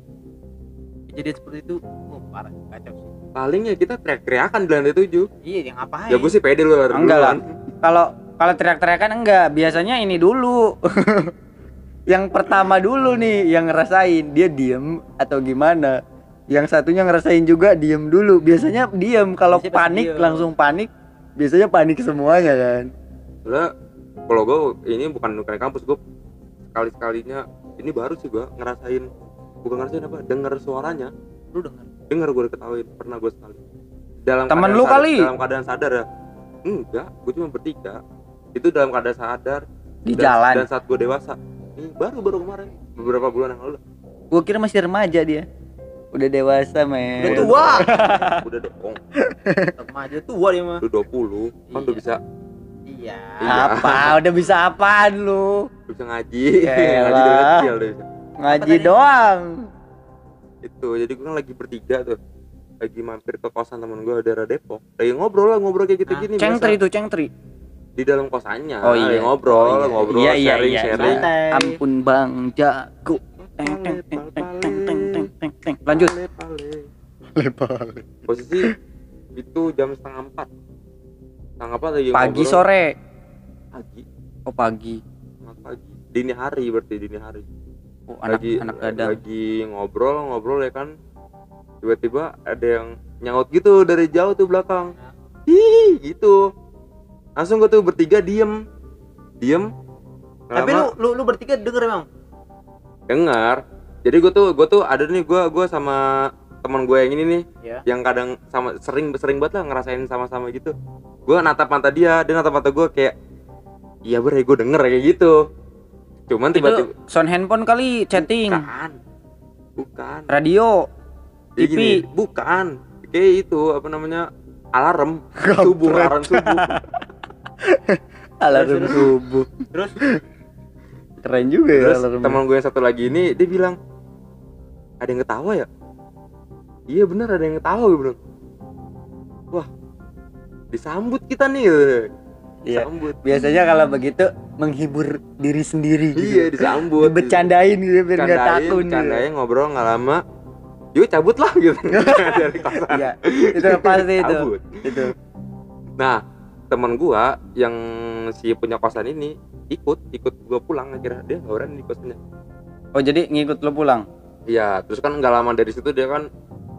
kejadian seperti itu, oh parah kacau sih. paling ya kita teriak-teriakan di lantai tujuh Iya, yang ngapain? ya gue sih pede lu lari Enggak lah. duluan. kalau kalau teriak-teriakan enggak biasanya ini dulu yang pertama dulu nih yang ngerasain dia diem atau gimana yang satunya ngerasain juga diem dulu. Biasanya diem. Kalau panik diem. langsung panik biasanya panik semuanya kan. Soalnya kalau gue ini bukan bukan kampus gue sekali sekalinya ini baru sih gue ngerasain bukan ngerasain apa dengar suaranya. Lu denger. dengar gue diketawain pernah gue sekali. Dalam Temen keadaan lu sadar- kali? dalam keadaan sadar ya. Enggak gue cuma bertiga. Itu dalam keadaan sadar. Di dan, jalan? dan saat gue dewasa. Ini baru baru kemarin. Beberapa bulan yang lalu. Gua kira masih remaja dia Udah dewasa, men. Udah tua. udah dong Remaja tua dia mah. udah 20 kan udah Iya. bisa Iya. Iya. Apa? Udah bisa apaan lu? udah bisa ngaji ngaji dari kecil udah bisa Ngaji doang. itu jadi gue kan lagi bertiga tuh lagi mampir ke kosan temen gue daerah Depok lagi ngobrol lah ngobrol kayak gitu gini Cengtri itu, cengtri. di dalam kosannya Oh, iya. lagi ngobrol Oh, iya. ngobrol Iya, iya, sharing iya. sharing Santai. Ampun Bang Jago. Teng teng teng teng teng teng teng teng teng. Lanjut. Pale, pale. posisi itu jam setengah empat setengah empat lagi Pagi ngobrol. sore. pagi Oh pagi. setengah pagi dini hari berarti dini hari Oh anak lagi anak gadang. lagi ngobrol ngobrol ya kan tiba-tiba ada yang nyaut gitu dari jauh tuh belakang hi gitu langsung gue tuh bertiga diem diem Tapi lu lu lu bertiga denger emang? dengar jadi gue tuh gue tuh ada nih gue gue sama teman gue yang ini nih Iya. yang kadang sama sering sering banget lah ngerasain sama-sama gitu gue natap mata dia dia natap mata gue kayak iya ber gue denger kayak gitu cuman tiba-tiba sound handphone kali chatting. bukan bukan Radio. Jadi TV. gini, bukan kayak itu apa namanya alarm subuh alarm subuh Alarm subuh. Terus Keren juga ya terus teman gue yang satu lagi ini dia bilang ada yang ketawa ya iya bener ada yang ketawa gue bilang wah disambut kita nih gitu. Iya. disambut Biasanya kalau begitu menghibur diri sendiri. iya disambut Bercandain gitu biar nggak Bercandain, takut. gitu. bercandain ngobrol nggak lama yuk cabut lah gitu dari kosan Iya. Itu pasti itu. cabut Itu. nah teman gua yang si punya kosan ini ikut ikut gua pulang akhirnya dia nggak berani di kosannya Oh jadi ngikut lo pulang. Iya terus kan nggak lama dari situ dia kan